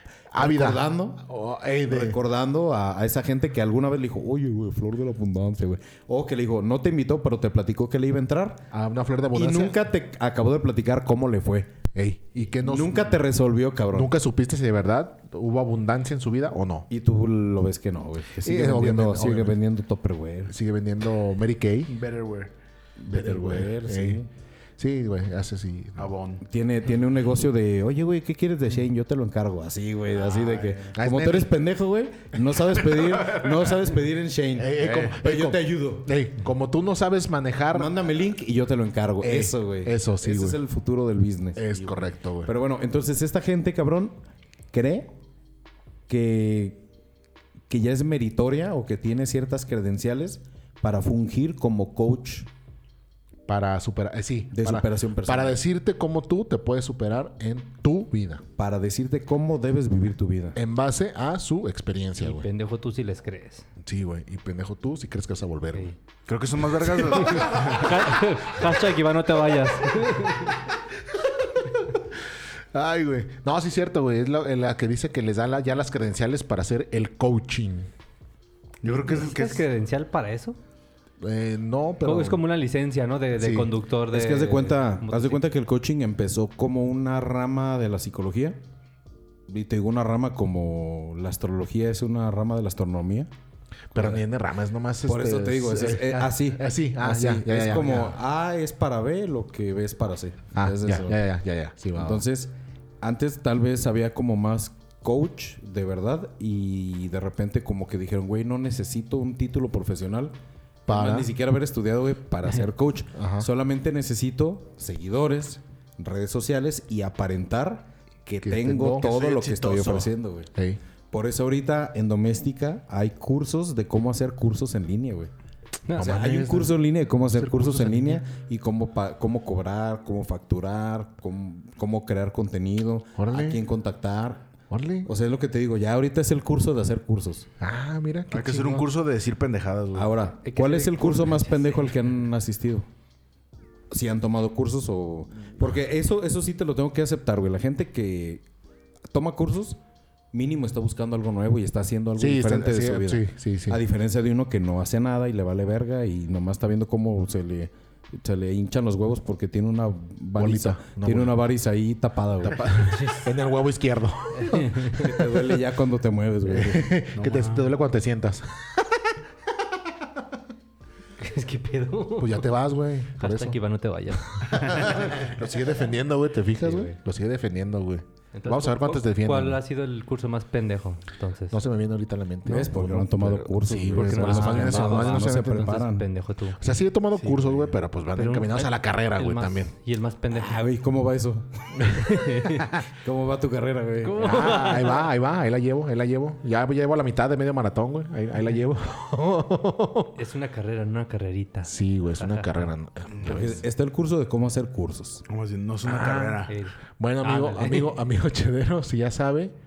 Ávida. recordando, Oh, ey, de- recordando a, a esa gente que alguna vez le dijo, oye, güey, flor de la abundancia, güey. O que le dijo, no te invitó, pero te platicó que le iba a entrar. a una flor Ah, de Y abundancia. nunca te acabó de platicar cómo le fue. Ey, ¿y qué no? nunca te resolvió, cabrón. ¿Nunca supiste si de verdad hubo abundancia en su vida o no? Y tú lo ves que no, güey. Que sigue Eh, vendiendo, obviamente, sigue obviamente. vendiendo Tupperware. Sigue vendiendo Mary Kay. Betterware. Betterware, sí. Ey. Sí, güey, hace sí. Avon. Tiene, tiene un negocio de, oye, güey, ¿qué quieres de Shane? Yo te lo encargo. Así, güey, así de que. Ah, Como es tú eres pendejo, güey, no sabes pedir, no sabes pedir en Shane. Ey, ey, como- pero yo ey, Eh, como- te ayudo. Ey, como tú no sabes manejar, Mándame el link y yo te lo encargo. Ey, eso, güey. Eh, eso sí, Ese güey. es el futuro del business. es correcto, güey. Pero bueno, entonces esta gente, cabrón, cree que, que ya es meritoria o que tiene ciertas credenciales para fungir como coach. Para superar, eh, sí. De para- superación personal. Para decirte cómo tú te puedes superar en tu vida. Para decirte cómo debes vivir tu vida. En base a su experiencia, Y güey. pendejo, tú sí les crees. Sí, güey. Y pendejo tú si crees que vas a volver, güey. Creo que son más vergas. los- Ha- Hashtag Iván, no te vayas. Ay, güey. No, sí es cierto, güey. Es la, la que dice que les da la- ya las credenciales para hacer el coaching. Yo creo que es el que ¿Necesitas es. credencial para eso? Eh, no, pero... es como una licencia, ¿no? De, de Sí. conductor. De, es que haz de cuenta, haz de motocicleta. cuenta que el coaching empezó como una rama de la psicología. Y te digo una rama como la astrología es una rama de la astronomía. Pero ni en ramas, nomás... Por este, eso te digo, es, es- eh, ah, así. Así, ah, ya, ya, es ya, como ya. A es para B lo que B es para C. Ah, Es ya, eso. ya, ya, ya, ya. Sí, va, va. Entonces, antes tal vez había como más coach de verdad y de repente como que dijeron, güey, no necesito un título profesional Para- para ni siquiera haber estudiado güey, para ser coach. Ajá. Solamente necesito seguidores, redes sociales y aparentar que, Que tengo, tengo- que todo soy lo que estoy exitoso. ofreciendo, güey. Ey. Por eso ahorita en Doméstica hay cursos de cómo hacer cursos en línea, güey. No, O sea, hay un curso en línea de cómo hacer cursos, en línea, y cómo, pa- cómo cobrar, cómo facturar, cómo, cómo crear contenido, Órale. a quién contactar. Órale. O sea, es lo que te digo, ya ahorita es el curso de hacer cursos. Ah, mira. qué Hay que hacer un chingón. Ah, curso de decir pendejadas, güey. Ahora, Hay que ¿cuál hacer es el curso más pendejo al que han asistido? Si han tomado cursos o... Porque eso, eso sí te lo tengo que aceptar, güey. La gente que toma cursos, mínimo está buscando algo nuevo y está haciendo algo Sí, está- diferente de sí, su vida. sí, sí, sí. A diferencia de uno que no hace nada y le vale verga y nomás está viendo cómo se le, se le hinchan los huevos porque tiene una variza. Bolita, una tiene bolita. una variza ahí tapada, güey. pues, En el huevo izquierdo. que te duele ya cuando te mueves, güey. que te, te duele cuando te sientas. Es que pedo. Pues ya te vas, güey. Por eso. Hashtag Iván, no te vayas. Lo sigue defendiendo, güey. ¿Te fijas, güey? Lo sigue defendiendo, güey. Entonces, Vamos a ver ¿cu- cuántos defienden. ¿Cuál ha sido el curso más pendejo? Entonces, No se me viene ahorita a la mente. ¿Ves? Porque no han tomado cursos. Sí, güey. porque Por no eso han más bien eso, tomado, más bien no no se se entonces, preparan. pendejo tú. O sea, sí he tomado cursos, güey, pero pues van Pero un- encaminados a la carrera, el güey, más- también. Y el más pendejo. Ah, güey, ¿cómo va eso? ¿Cómo va tu carrera, güey? Ah, ahí va, ahí va, ahí la llevo, ahí la llevo. Ya llevo a la mitad de medio maratón, güey. Ahí, ahí la llevo. Es una carrera, no una carrerita. Sí, güey, es una carrera. ¿no? Porque Está el curso de cómo hacer cursos. Como si no es Ah, una carrera. El- Bueno, amigo, Ándale. amigo, amigo chedero, si ya sabe.